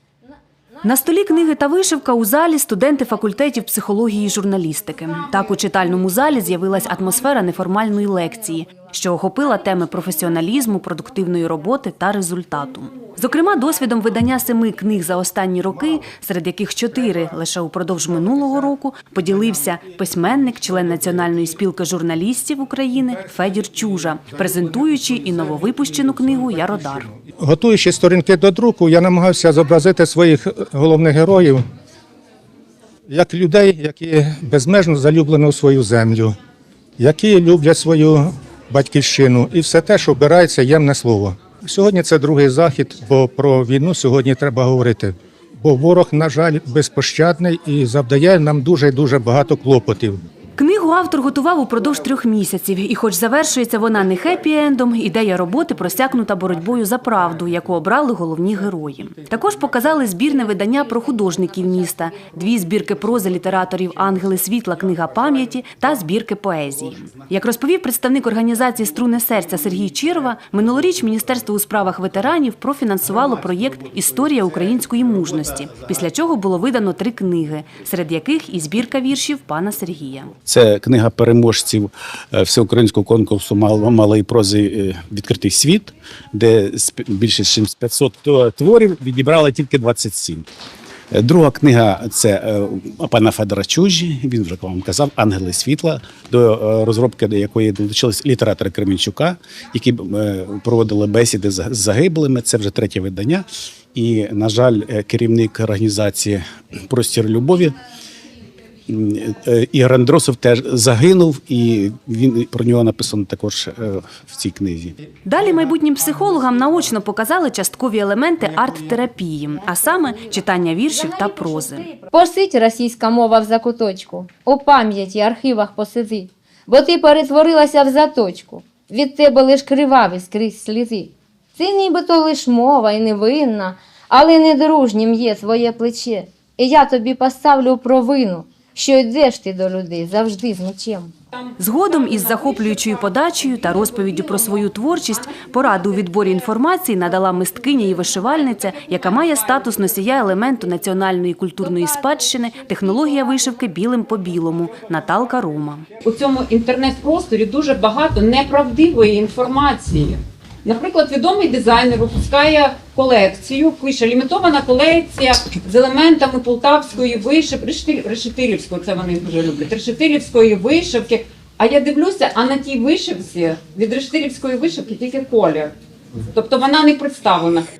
На столі книги та вишивка у залі студенти факультетів психології і журналістики. Так у читальному залі з'явилась атмосфера неформальної лекції, що охопила теми професіоналізму, продуктивної роботи та результату. Зокрема, досвідом видання семи книг за останні роки, серед яких чотири лише упродовж минулого року, поділився письменник, член Національної спілки журналістів України Федір Чужа, презентуючи і нововипущену книгу Яродар. Готуючи сторінки до друку, я намагався зобразити своїх головних героїв як людей, які безмежно залюблені у свою землю, які люблять свою батьківщину і все те, що вбирається ємне слово. Сьогодні це другий захід, бо про війну сьогодні треба говорити. Бо ворог, на жаль, безпощадний і завдає нам дуже дуже багато клопотів. Книгу автор готував упродовж трьох місяців, і, хоч завершується вона не хеппі-ендом, ідея роботи просякнута боротьбою за правду, яку обрали головні герої. Також показали збірне видання про художників міста, дві збірки прози літераторів Ангели світла, книга пам'яті та збірки поезії. Як розповів представник організації Струни серця Сергій Чірова, минулоріч Міністерство у справах ветеранів профінансувало проєкт Історія української мужності, після чого було видано три книги, серед яких і збірка віршів пана Сергія. Це книга переможців е, всеукраїнського конкурсу мал- малої прози е, Відкритий світ, де більше ніж 500 творів відібрали тільки 27. Е, Друга книга це пана Федора Чужі. Він вже вам казав Ангели світла, до розробки якої долучились літератори Кременчука, які проводили бесіди з загиблими. Це вже третє видання. І, на жаль, керівник організації Простір любові Ігор Андросов теж загинув, і він про нього написано також е, в цій книзі. Далі майбутнім психологам наочно показали часткові елементи арт-терапії, а саме читання віршів та прози. Посидь російська мова в закуточку, у пам'яті архівах посиди, бо ти перетворилася в заточку, від тебе лиш криваві скрізь сліди. Ти нібито лиш мова і невинна, але недружнім є своє плече. І я тобі поставлю провину, що йдеш ти до людей завжди з мечем. Згодом із захоплюючою подачею та розповіддю про свою творчість пораду у відборі інформації надала мисткиня і вишивальниця, яка має статус носія елементу національної культурної спадщини, технологія вишивки білим по білому Наталка Рома. у цьому інтернет-просторі дуже багато неправдивої інформації. Наприклад, відомий дизайнер випускає колекцію, пише лімітована колекція з елементами полтавської вишивки, решетилівської, це вони дуже люблять, решетилівської вишивки. А я дивлюся, а на тій вишивці від решетилівської вишивки тільки колір. Тобто вона не представлена.